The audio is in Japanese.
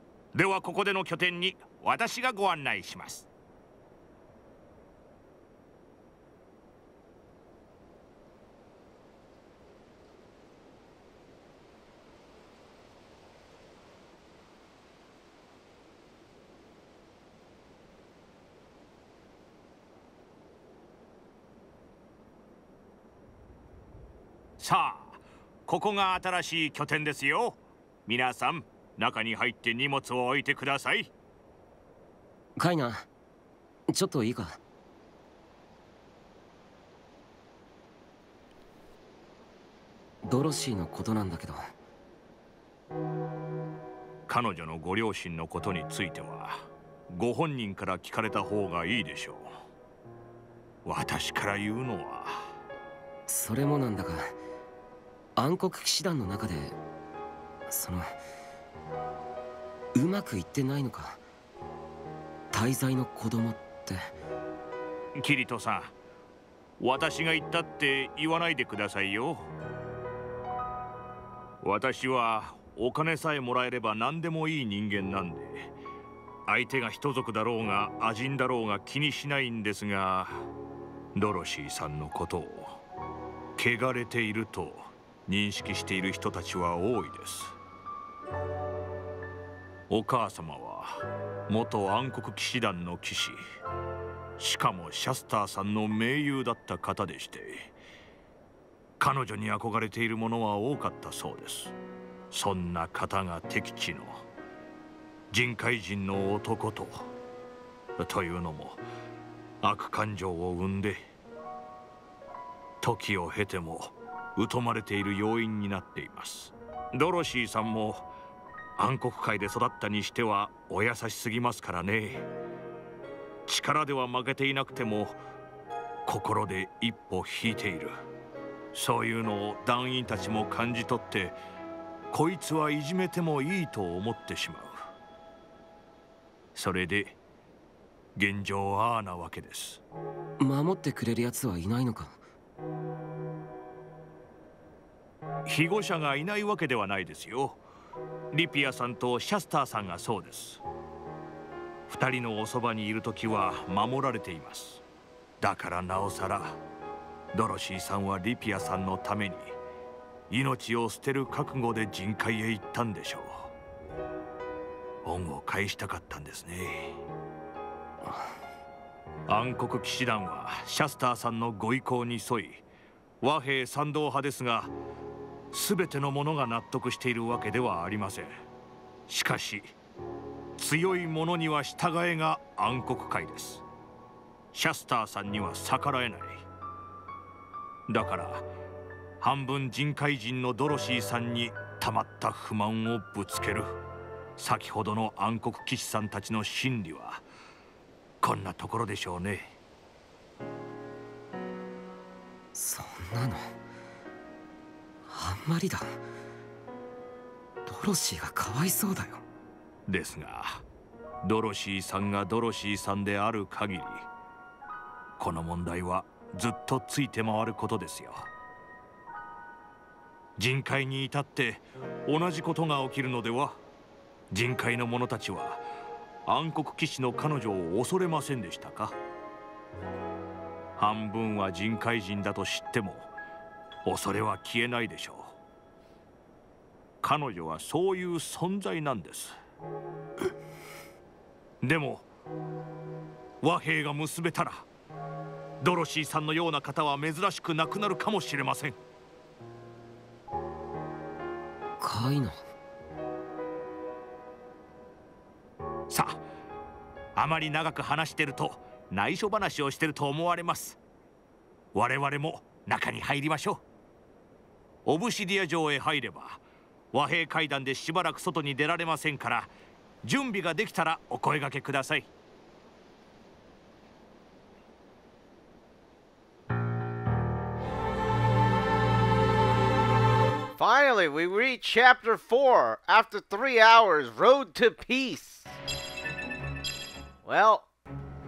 ではここでの拠点に私がご案内しますさあここが新しい拠点ですよ。皆さん中に入って荷物を置いてください。カイナちょっといいか？ドロシーのことなんだけど。彼女のご両親のことについてはご本人から聞かれた方がいいでしょう。私から言うのは。それもなんだが暗黒騎士団の中でそのうまくいってないのか滞在の子供って。キリトさん私が言ったって言わないでくださいよ。私はお金さえもらえれば何でもいい人間なんで相手が人族だろうが亜人だろうが気にしないんですがドロシーさんのことを汚れていると認識している人たちは多いです。お母様は元暗黒騎士団の騎士。しかもシャスターさんの盟友だった方でして彼女に憧れているものは多かったそうです。そんな方が敵地の人海人の男とというのも悪感情を生んで時を経ても疎まれている要因になっています。ドロシーさんも暗黒界で育ったにしてはお優しすぎますからね。力では負けていなくても心で一歩引いている。そういうのを団員たちも感じ取ってこいつはいじめてもいいと思ってしまう。それで現状ああなわけです。守ってくれる奴はいないのか？庇護者がいないわけではないですよ。リピアさんとシャスターさんがそうです。二人のおそばにいる時は守られています。だからなおさらドロシーさんはリピアさんのために命を捨てる覚悟で人海へ行ったんでしょう。恩を返したかったんですね。暗黒騎士団はシャスターさんのご意向に沿い和平賛同派ですが全ての者が納得しているわけではありません。しかし強い者には従えが暗黒界です。シャスターさんには逆らえない。だから半分人海人のドロシーさんにたまった不満をぶつける。先ほどの暗黒騎士さんたちの心理はこんなところでしょうね。そんなの。あんまりだ。ドロシーがかわいそうだよ。ですがドロシーさんがドロシーさんである限りこの問題はずっとついて回ることですよ。人海に至って同じことが起きるのでは人海の者たちは暗黒騎士の彼女を恐れませんでしたか？半分は人海人だと知っても恐れは消えないでしょう。彼女はそういう存在なんです。でも和平が結べたらドロシーさんのような方は珍しくなくなるかもしれません。カイナ。さああまり長く話してると内緒話をしてると思われます。我々も中に入りましょう。オブシディア城へ入れば和平会談でしばらく外に出られませんから準備ができたらお声掛けください Finally, we reach chapter 4 after three hours. Road to Peace. Well,